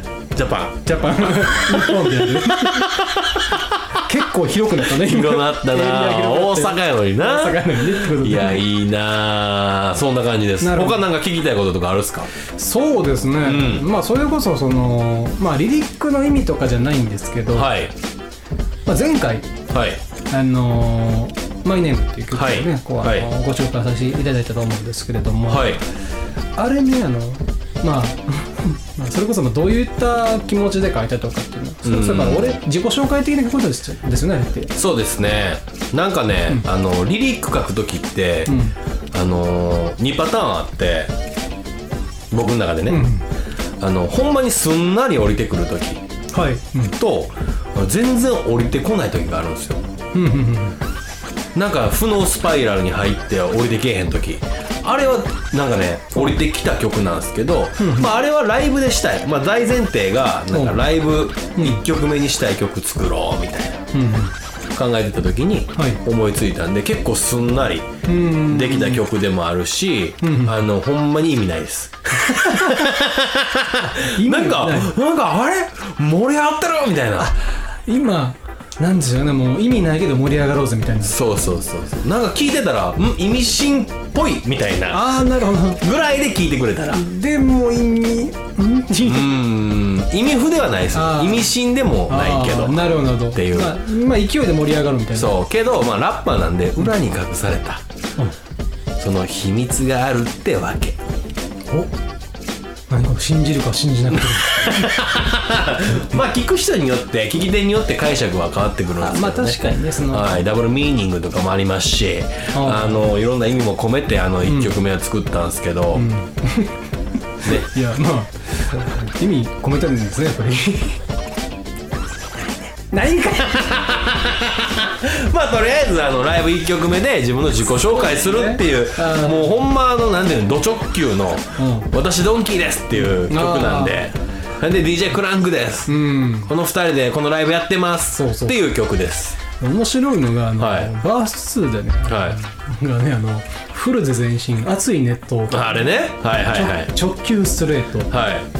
ジャパンジャパン日本でやる 結構広くなったね今広なったエリアな大広阪くなってやのにな大阪なのにねってことでいやいいなあそんな感じですなるほど他なんか聞きたいこととかあるっすかそうですね、まあそれこそそのまあリリックの意味とかじゃないんですけど、はいまあ、前回はいあのーマイネームっていう曲をね、はいこうあのはいご紹介させていただいたと思うんですけれども、はいあれねあのまあ まあそれこそまあどういった気持ちで書いたとかっていうのそれこそだから俺自己紹介的なことですですよねあれってそうですねなんかね、あのリリック書く時って、あの2パターンあって僕の中でね、あのほんまにすんなり降りてくる時はい、とあの全然降りてこない時があるんですようん、うんうんうんなんか負のスパイラルに入って降りてけえへん時あれはなんかね降りてきた曲なんですけど、まあ、あれはライブでしたい、まあ、大前提がなんかライブ1曲目にしたい曲作ろうみたいな考えてた時にはい思いついたんで、結構すんなりできた曲でもあるし、あのほんまに意味ないです。なんかなんかあれ盛り上がってるみたいな。今なんですよねもう意味ないけど盛り上がろうぜみたいなそうそうそうそうなんか聞いてたらん意味深っぽいみたいなああなるほどぐらいで聞いてくれたらうでも意味んん意味不ではないですあよー意味深でもないけあどーなるほどなるほどっていうまあ、まあ勢いで盛り上がるみたいなそうけどまあラッパーなんで裏に隠されたその秘密があるってわけお何か信じるか信じなくて もまあ聞く人によって聞き手によって解釈は変わってくるんですけど、ね、あまあ確かにねそのはい、ダブルミーニングとかもありますしああのいろんな意味も込めてあの1曲目は作ったんですけど、ねいやまあ意味込めてるんですねやっぱりないんかいまあとりあえずあのライブ1曲目で自分の自己紹介するっていうそうですねうんもうほんまあのなんていうのド直球のう「私ドンキーです」っていう曲なんでなんで DJ クランクです うんこの2人でこのライブやってますそうそうっていう曲です面白いのがあの、はいバース2でねはいがねあのフルで全身熱い熱湯あれねはいはいはい直球ストレート、はい